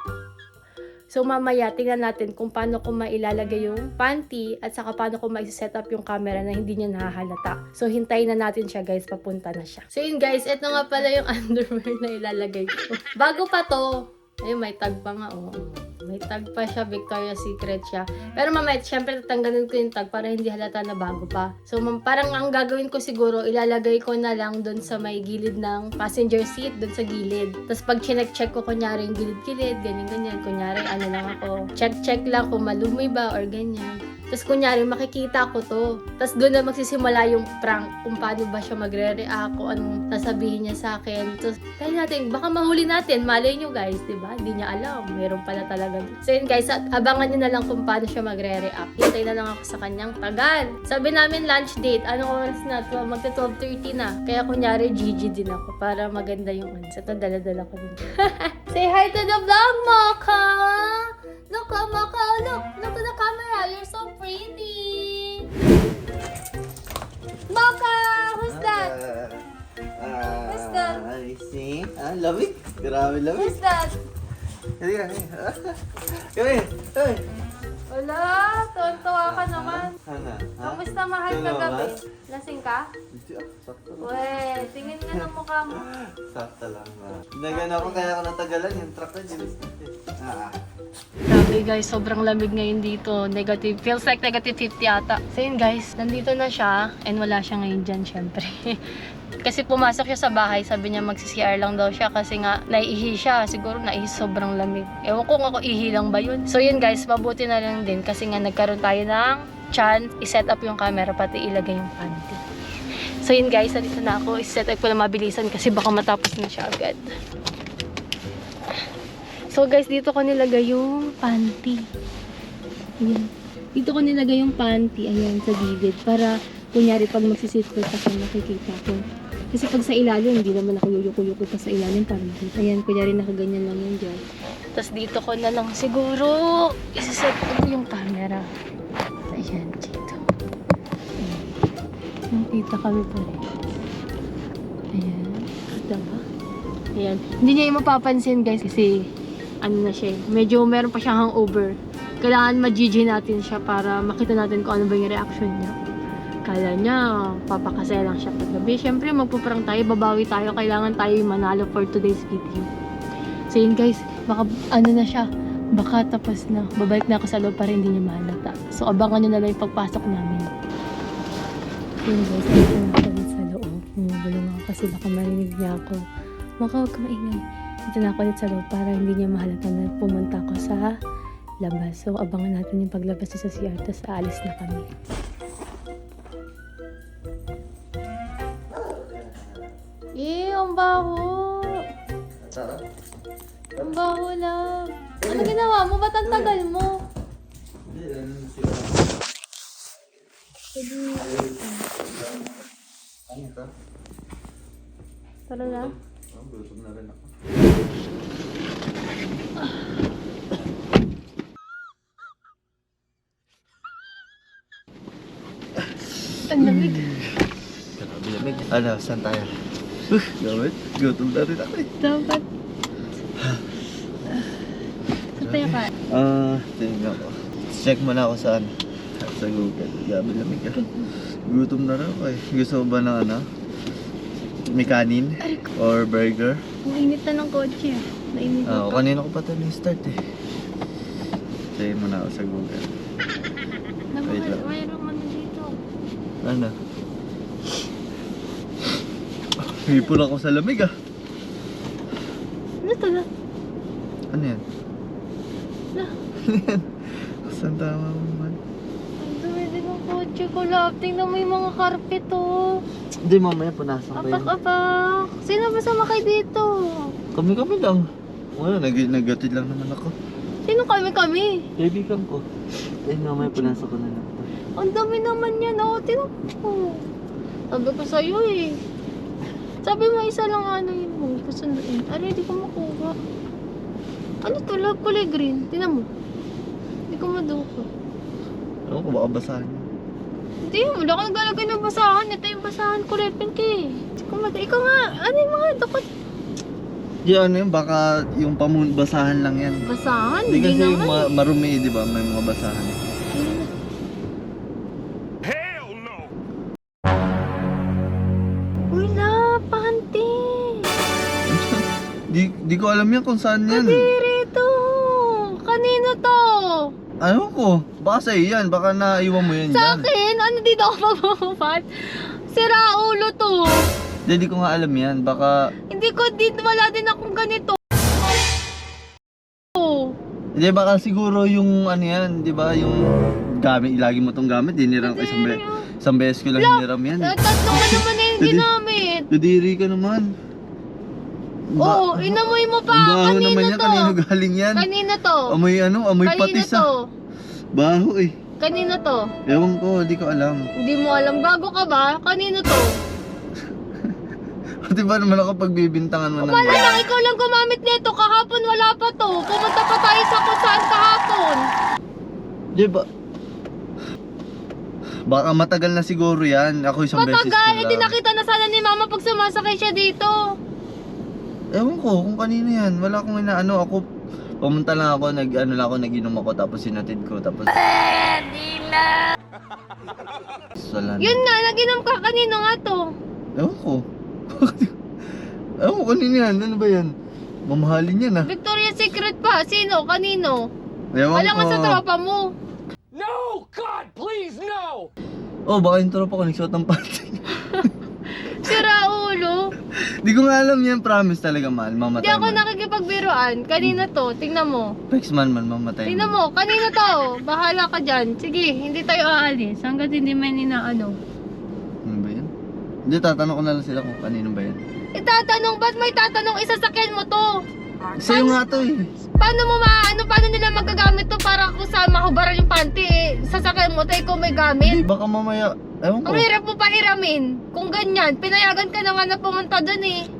So mamaya, tingnan natin kung paano ko mailalagay yung panty at saka paano ko ma-set up yung camera na hindi niya nahahalata. So hintayin na natin siya guys, papunta na siya. So yun guys, ito nga pala yung underwear na ilalagay ko. Bago pa to, ayun may tag pa nga oh. May tag pa siya, Victoria's Secret siya. Pero mamaya, syempre tatanggalin ko yung tag para hindi halata na bago pa. So mam- parang ang gagawin ko siguro, ilalagay ko na lang doon sa may gilid ng passenger seat, doon sa gilid. Tapos pag chinek-check ko kunyari yung gilid-gilid, ganyan-ganyan, kunyari ano lang ako, check-check lang kung malumi ba or ganyan. Tapos kunyari, makikita ko to. Tapos doon na magsisimula yung prank kung paano ba siya magre-react, kung anong sasabihin niya sa akin. Tapos, tayo natin, baka mahuli natin. Malay nyo guys, di ba? Hindi niya alam. Meron pala talaga. So yun guys, abangan niyo na lang kung paano siya magre-react. Hintay na lang ako sa kanyang tagal. Sabi namin lunch date, anong oras na? 12, magta 12.30 na. Kaya kunyari, GG din ako para maganda yung ano. Sa to, dala-dala ko din. Say hi to the vlog, Mocha! Look, oh, Mocha, look! Look to the camera, you're so pretty! Mocha! Who's that? Ah, Who's that? I see. Ah, lamig. Grabe lamig. Who's that? Kali ka, kali. Kali. Wala, tuwan-tuwa ka naman. Hana. Ha? Kamusta mahal ka gabi? Lasing ka? Hindi ah, sakto Weh, tingin nga ng mukha mo. Sakto lang ba? Nagan ako kaya ako natagalan yung truck na dinis natin. Ah. Grabe guys, sobrang lamig ngayon dito. Negative, feels like negative 50 ata. So yun guys, nandito na siya and wala siya ngayon dyan syempre. kasi pumasok siya sa bahay, sabi niya magsi-CR lang daw siya kasi nga naiihi siya. Siguro naihi sobrang lamig. Ewan ko nga kung ihi lang ba yun. So yun guys, mabuti na lang din kasi nga nagkaroon tayo ng chance i-set up yung camera pati ilagay yung panty. So yun guys, nandito na ako. I-set up ko na mabilisan kasi baka matapos na siya agad. So guys, dito ko nilagay yung panty. Ayan. Dito ko nilagay yung panty, ayan, sa gilid. Para, kunyari, pag magsisit ko ako, makikita ko. Kasi pag sa ilalim, hindi naman ako yuyuko-yuko pa sa ilalim para makita. Ayan, kunyari, nakaganyan lang yun dyan. Tapos dito ko na lang siguro, isiset ko yung camera. Ayan. Nakita kami pa rin. Ayan. Kita ba? Ayan. Hindi niya yung mapapansin guys kasi ano na siya eh, medyo meron pa siyang hangover. Kailangan ma-GG natin siya para makita natin kung ano ba yung reaction niya. Kala niya, papakasaya lang siya paggabi. Siyempre, magpuparang tayo, babawi tayo. Kailangan tayo manalo for today's video. So yun guys, baka ano na siya, baka tapos na. Babalik na ako sa loob para hindi niya mahalata. So abangan niyo na lang yung pagpasok namin. Yun guys, nandito na ako ulit sa loob. Bumubulong ako kasi baka marinig niya ako. Baka huwag ka maingay. Dito na ako ulit sa loob para hindi niya mahalata na pumunta ako sa labas. So, abangan natin yung paglabas niya sa CR, tapos aalis na kami. Eh, ang baho! Sarap. Ang baho lang. Ano ginawa mo? Ba't ang tagal mo? Hindi, ano na sila. Ano? Tara na. Oh, gutom na rin ako. Ang lamig. Grabe lamig. Ano, saan tayo? Uh, gawin. Gutom na rin ako eh. Dapat. Saan tayo ka? Ah, tingnan ko. Check muna ako saan. Sa Google. Grabe lamig ah. Gutom na rin ako eh. Gusto mo ba ng ano? May kanin? Or burger? Ang init na ng kotse. ah. Nainit Ah, ako. kanina ko pa ito na-start eh. Check muna ako sa Google. Wait lang. Mayroong ano dito. Ano? Hipon ako sa lamig ah. Ano to na? Ano yan? Na. Saan tama mo man? Ang dumi din ng kotse ko, love. Tingnan mo yung mga carpet, oh. Hindi, mamaya punasan ko yan. Apak-apak. Sino ba sumakay dito? Kami-kami lang. Wala, nag nagatid lang naman ako. Sino kami-kami? Kaibigan ko. Eh, mamaya punasan ko na lang. Ang dami naman yan, oh. Tingnan mo. Sabi ko sa'yo, eh. Sabi mo, isa lang ano yun mo. Kasunduin. Aray, di ko makuha. Ano to? Love kulay green. Tingnan mo. Hindi ko maduko. Ewan ko, baka basahan niya. Hindi, wala kang galagay ng basahan. Ito yung basahan eh. Ko mad- Ikaw nga, ano yung mga dukot? Di ano yun, baka yung pamun basahan lang yan. Basahan? Hindi kasi naman. ma- marumi, di ba? May mga basahan. Uy, la, panty. Di, di ko alam yan kung saan yan. Kadiri to. Kanino to? Ano ko? Baka sa'yo yan. Baka naiwan mo yan Sa dyan. akin? Ano dito ako magpapapat? Sira ulo to. Hindi, di ko nga alam yan. Baka... Hindi ko din, wala din akong ganito. Hindi, baka siguro yung ano yan, di ba? Yung gamit, lagi mo tong gamit. Diniram ko isang, be- isang beses ko lang hiniram yan. Ah, Tatlo ka naman na yung Hindi. ginamit. Dudiri ka naman. Oo, inamoy mo pa. Baho Kanino naman yan. to? Kanino galing yan? Kanino to? Amoy ano? Amoy Kanino patis to? ah. Baho eh. Kanino to? Ewan ko, di ko alam. Hindi mo alam. Gago ka ba? Kanino to? Di ba naman ako pagbibintangan mo ng... Wala lang, ikaw lang gumamit nito. Kahapon wala pa to. Pumunta pa tayo sa kung saan kahapon. Di ba? Baka matagal na siguro yan. Ako isang beses ko Matagal, lang. hindi nakita na sana ni mama pag sumasakay siya dito. Ewan ko kung kanino yan. Wala akong inaano. Ako, pumunta lang ako, nag, ano lang ako, nag-inom ako, tapos sinatid ko, tapos... Wala na. Yun nga, naginom ka. Kanino nga to? Ewan ko. Ewan ko kanino yan. Ano ba yan? Mamahalin yan ah. Victoria's Secret pa. Sino? Kanino? Ewan Wala ko. nga sa tropa mo. No! God, please, no! Oh, baka yung tropa ko nagsuot ng panty. Sira ulo. Di ko nga alam yan, promise talaga mahal. Mamatay Hindi ako man. nakikipagbiruan. Kanina to. Tingnan mo. Pex man man, mamatay Tingnan man. mo. Kanina to. Bahala ka dyan. Sige, hindi tayo aalis. Hanggat hindi man inaano. Ano ba yan? Hindi, tatanong ko na lang sila kung kanino ba yan. Itatanong, ba't may tatanong isasakyan mo to? Sa'yo nga to eh. Paano mo maano, paano nila magagamit to para kung saan mahubaran yung panty eh, sasakyan mo to ikaw may Hindi, gamit? baka mamaya, ewan ko. Ang hirap mo pahiramin. Kung ganyan, pinayagan ka na nga na pumunta dun eh.